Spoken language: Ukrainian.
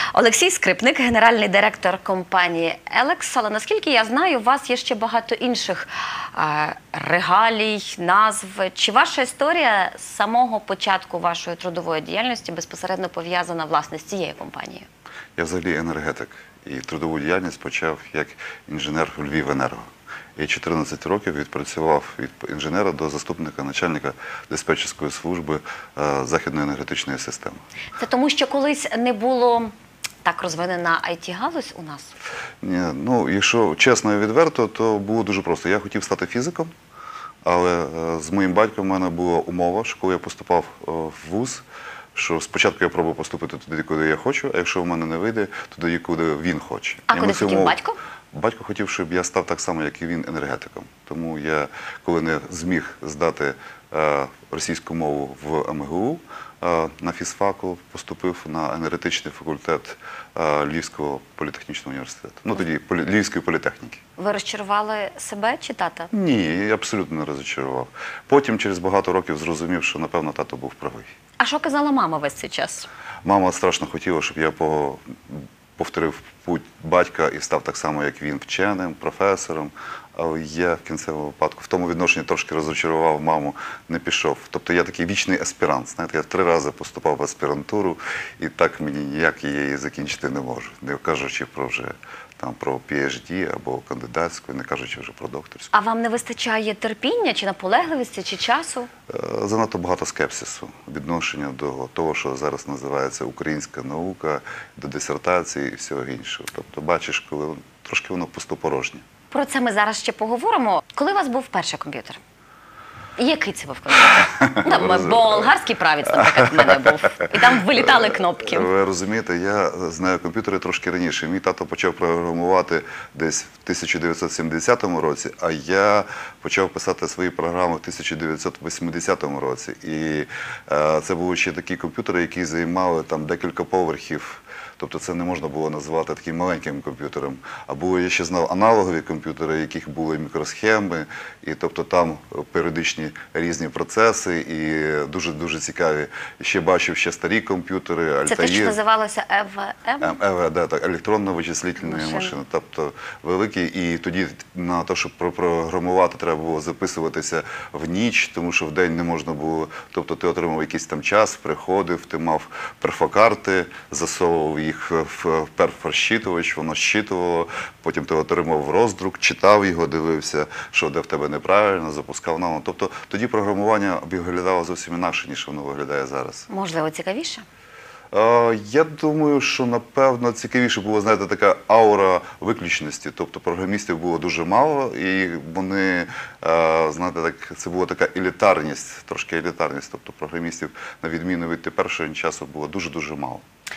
Олексій Скрипник, генеральний директор компанії Елекс. Але наскільки я знаю, у вас є ще багато інших е, регалій, назв. Чи ваша історія з самого початку вашої трудової діяльності безпосередньо пов'язана власне з цією компанією? Я взагалі енергетик і трудову діяльність почав як інженер Львівенерго. І 14 років відпрацював від інженера до заступника начальника диспетчерської служби е, західної енергетичної системи. Це тому, що колись не було так розвинена IT-галузь у нас. Ні, ну, якщо чесно і відверто, то було дуже просто. Я хотів стати фізиком, але е, з моїм батьком в мене була умова, що коли я поступав е, в ВУЗ, що спочатку я пробую поступити туди, куди я хочу, а якщо в мене не вийде, туди, куди він хоче. А І куди хотів батько? Батько хотів, щоб я став так само, як і він, енергетиком. Тому я, коли не зміг здати е, російську мову в МГУ е, на фізфаку, поступив на енергетичний факультет е, Львівського політехнічного університету. Ну тоді Львівської політехніки. Ви розчарували себе чи тата? Ні, я абсолютно не розчарував. Потім, через багато років, зрозумів, що напевно тато був правий. А що казала мама весь цей час? Мама страшно хотіла, щоб я по- повторив путь батька і став так само, як він, вченим, професором. Але я в кінцевому випадку в тому відношенні трошки розочарував маму, не пішов. Тобто я такий вічний аспірант. Знаєте, я три рази поступав в аспірантуру, і так мені ніяк її закінчити не можу. Не кажучи про вже там про PhD або кандидатську, не кажучи вже про докторську. А вам не вистачає терпіння чи наполегливості, чи часу? Е, Занадто багато скепсису відношення до того, що зараз називається українська наука, до дисертації і всього іншого. Тобто, бачиш, коли трошки воно пустопорожнє. Про це ми зараз ще поговоримо. Коли у вас був перший комп'ютер? Який це був комп'ютер? Там болгарський правець, наприклад, в мене був. І там вилітали кнопки. Ви розумієте, я знаю комп'ютери трошки раніше. Мій тато почав програмувати десь в 1970 році, а я почав писати свої програми в 1980 році. І е, це були ще такі комп'ютери, які займали там декілька поверхів. Тобто це не можна було назвати таким маленьким комп'ютером. А було, я ще знав аналогові комп'ютери, в яких були мікросхеми, і тобто там періодичні різні процеси і дуже-дуже цікаві. Ще бачив ще старі комп'ютери, Це те, що називалося ЕВМ? ЕВ, да, так, електронно-вичислительні Машини. машини, тобто великі. І тоді на те, щоб пропрограмувати, треба було записуватися в ніч, тому що в день не можна було. Тобто ти отримав якийсь там час, приходив, ти мав перфокарти, засовував їх в перфорщитувач, воно щитувало, потім ти отримав роздрук, читав його, дивився, що де в тебе неправильно, запускав наново. Тобто тоді програмування виглядало зовсім інакше, ніж воно виглядає зараз. Можливо, цікавіше? Е, Я думаю, що напевно цікавіше було знаєте, така аура виключності. Тобто програмістів було дуже мало, і вони е, знаєте, так це була така елітарність, трошки елітарність. Тобто програмістів, на відміну від теперішнього часу, було дуже дуже мало.